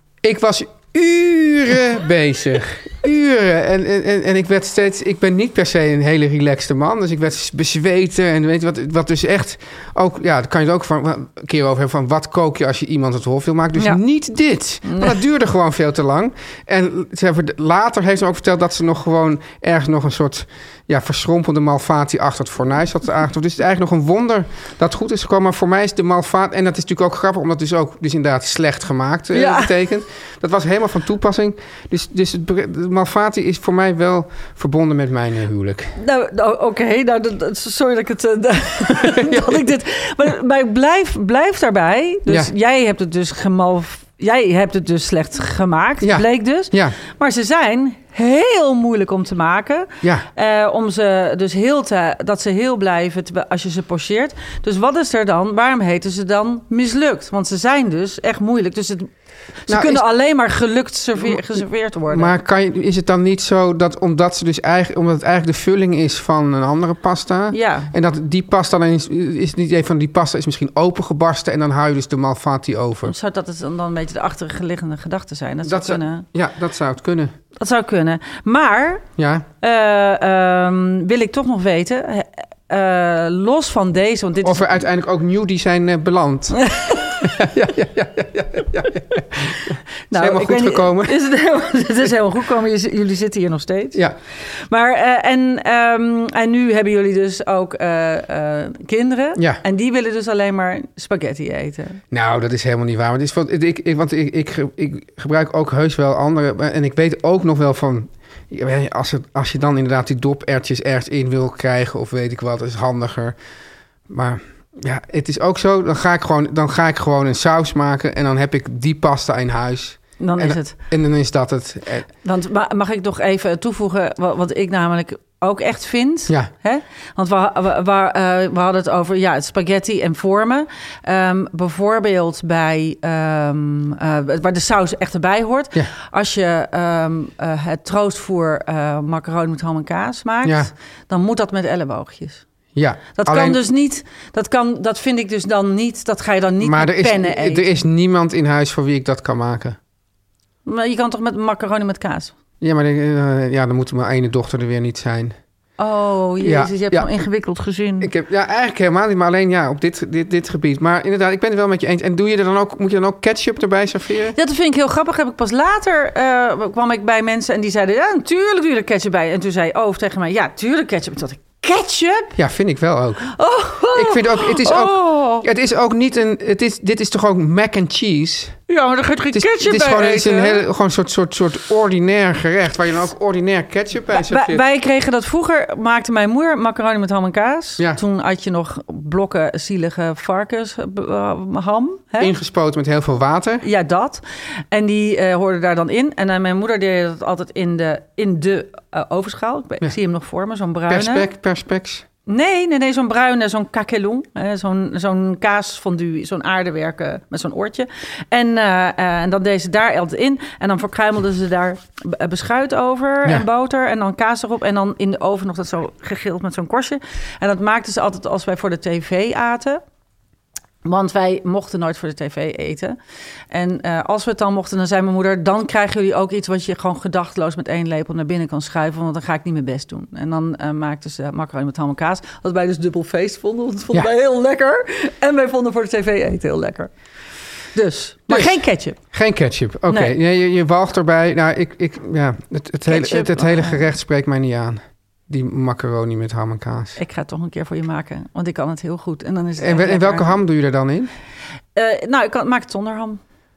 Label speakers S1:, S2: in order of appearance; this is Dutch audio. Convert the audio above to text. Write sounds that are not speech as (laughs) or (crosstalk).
S1: Ik was uren bezig. uren. En, en, en, en ik werd steeds... Ik ben niet per se een hele relaxte man. Dus ik werd bezweten. En weet je wat, wat dus echt... Ook, ja, daar kan je het ook van, een keer over hebben. Van wat kook je als je iemand het hof wil maken? Dus
S2: Ja.
S1: niet dit. Maar dat duurde gewoon veel te lang. En ze hebben, later heeft ze ook verteld dat ze nog gewoon... ergens nog een soort ja, verschrompelde malvatie achter het fornuis had aangetroffen. Dus het is eigenlijk nog een wonder dat het goed is gekomen. Maar voor mij is de malvaat... En dat is natuurlijk ook grappig, omdat het dus ook dus inderdaad slecht gemaakt eh,
S2: Ja.
S1: betekent. Dat was helemaal van toepassing. Dus, dus het, be- de malvatie is voor mij wel verbonden met mijn eh, huwelijk.
S2: Nou, nou, oké. Nou, dat- dat- sorry dat ik het. eh, (laughs)
S1: (laughs)
S2: dat ik dit. Maar, maar ik blijf, blijf daarbij. Dus
S1: Ja.
S2: jij hebt het dus gemalf. Jij hebt het dus slecht gemaakt,
S1: Ja.
S2: bleek dus.
S1: Ja,
S2: Maar ze zijn heel moeilijk om te maken.
S1: ja.
S2: Eh, om ze dus heel te, dat ze heel blijven te- als je ze pocheert. Dus wat is er dan? Waarom heten ze dan mislukt? Want ze zijn dus echt moeilijk. Dus het, ze
S1: Nou,
S2: kunnen
S1: is-
S2: alleen maar gelukt serveer- geserveerd worden.
S1: Maar kan je, is het dan niet zo dat omdat, ze dus eigenlijk, omdat het eigenlijk de vulling is van een andere pasta...
S2: ja.
S1: En dat die pasta dan is, is het idee van die pasta is misschien opengebarsten en dan hou je dus de malfati over.
S2: Zou dat het dan een beetje de achterliggende gedachten zijn? Dat,
S1: Dat zou-
S2: zou kunnen.
S1: Ja, dat zou het kunnen.
S2: Dat zou kunnen. Maar
S1: Ja,
S2: eh, ehm, wil ik toch nog weten, eh, eh, los van deze, want dit
S1: of
S2: is
S1: er uiteindelijk ook nieuw die zijn eh, beland. ja,
S2: (laughs)
S1: ja, ja, ja, ja, ja, ja. Is helemaal
S2: nou,
S1: goed
S2: ik weet niet-
S1: gekomen.
S2: (laughs) Is het, helemaal, het is helemaal goed gekomen. Je- Jullie zitten hier nog steeds.
S1: Ja,
S2: Maar eh, en, ehm, en nu hebben jullie dus ook eh, eh, kinderen.
S1: Ja.
S2: En die willen dus alleen maar spaghetti eten.
S1: nou, dat is helemaal niet waar. Want, het is, van- ik, ik, want ik, ik, ge- ik gebruik ook heus wel andere. maar- En ik weet ook nog wel van. ja, weet je, Als, het, als je dan inderdaad die dopertjes ergens in wil krijgen, of weet ik wat, is handiger. Maar ja, het is ook zo. Dan ga ik gewoon, dan ga ik gewoon een saus maken en dan heb ik die pasta in huis.
S2: Dan
S1: En-
S2: is het.
S1: En dan is dat het. Eh,
S2: Want ma- mag ik nog even toevoegen wa- wat ik namelijk ook echt vind?
S1: Ja.
S2: Hè? Want we, ha- we, waar, eh, we hadden het over ja, het spaghetti en vormen. Ehm, bijvoorbeeld bij ehm, eh, waar de saus echt erbij hoort.
S1: Ja.
S2: Als je ehm, eh, het troostvoer eh macaroni met ham en kaas maakt,
S1: Ja.
S2: dan moet dat met elleboogjes.
S1: Ja.
S2: Dat
S1: Alleen-
S2: kan dus niet. Dat, kan, dat vind ik dus dan niet. Dat ga je dan niet
S1: maar
S2: met
S1: er is,
S2: pennen eten.
S1: er is niemand in huis voor wie ik dat kan maken.
S2: Maar je kan toch met macaroni met kaas?
S1: Ja, maar eh, ja, dan moet mijn ene dochter er weer niet zijn.
S2: Oh, jezus, je hebt
S1: ja.
S2: zo'n ingewikkeld gezin.
S1: Ik heb, ja, eigenlijk helemaal niet, maar alleen ja, op dit, dit, dit gebied. Maar inderdaad, ik ben het wel met je eens. En doe je er dan ook, moet je dan ook ketchup erbij serveren?
S2: Ja, dat vind ik heel grappig. Heb ik pas later eh, kwam ik bij mensen en die zeiden: Ja, natuurlijk doe je er ketchup bij. En toen zei Oof tegen mij: Ja, tuurlijk ketchup. Toen dacht ik: Ketchup?
S1: Ja, vind ik wel ook.
S2: Oh,
S1: Ik vind ook, het is ook,
S2: oh.
S1: het is ook niet een, het is, dit is toch ook mac and cheese?
S2: Ja, maar er gaat geen
S1: Het is,
S2: ketchup
S1: het is
S2: bij.
S1: gewoon, het is
S2: eten.
S1: een hele, gewoon een soort, soort, soort ordinair gerecht, waar je dan ook ordinair ketchup bij
S2: Wij-
S1: serveert.
S2: wij kregen dat vroeger, maakte mijn moeder macaroni met ham en kaas.
S1: Ja.
S2: Toen had je nog blokken zielige varkensham. hè?
S1: Ingespoten met heel veel water.
S2: Ja, dat. En die eh hoorde daar dan in. En eh, mijn moeder deed dat altijd in de, in de eh, ovenschaal. Ik, ben- ik zie hem nog voor me, zo'n bruine.
S1: Perspec, perspex.
S2: Nee, nee, nee, zo'n bruine, zo'n caquelon. hè, Zo'n zo'n kaasfondue, zo'n aardewerken met zo'n oortje. En, eh, eh, en dan deed ze daar altijd in. En dan verkruimelden ze daar b- eh, beschuit over
S1: Ja.
S2: en boter en dan kaas erop. En dan in de oven nog dat zo gegild met zo'n korstje. En dat maakten ze altijd als wij voor de tv aten. Want wij mochten nooit voor de tv eten. En eh, als we het dan mochten, dan zei mijn moeder... dan krijgen jullie ook iets wat je gewoon gedachtloos met één lepel naar binnen kan schuiven... want dan ga ik niet mijn best doen. En dan eh maakten ze macaroni met ham en kaas. Wat wij dus dubbel feest vonden, want dat vonden
S1: Ja.
S2: wij heel lekker. En wij vonden voor de tv eten heel lekker. Dus, maar
S1: Dus.
S2: geen ketchup.
S1: Geen ketchup, oké.
S2: Nee.
S1: Nee, je, je walgt erbij. Nou, ik, ik, ja, het, het, hele,
S2: Ketchup,
S1: het, het hele
S2: oh.
S1: gerecht spreekt mij niet aan. Die macaroni met ham en kaas.
S2: Ik ga het toch een keer voor je maken, want ik kan het heel goed. En, dan is
S1: En,
S2: het echt
S1: wel- en
S2: lekker.
S1: welke ham doe je er dan in?
S2: Eh, nou, ik kan, maak het zonder ham.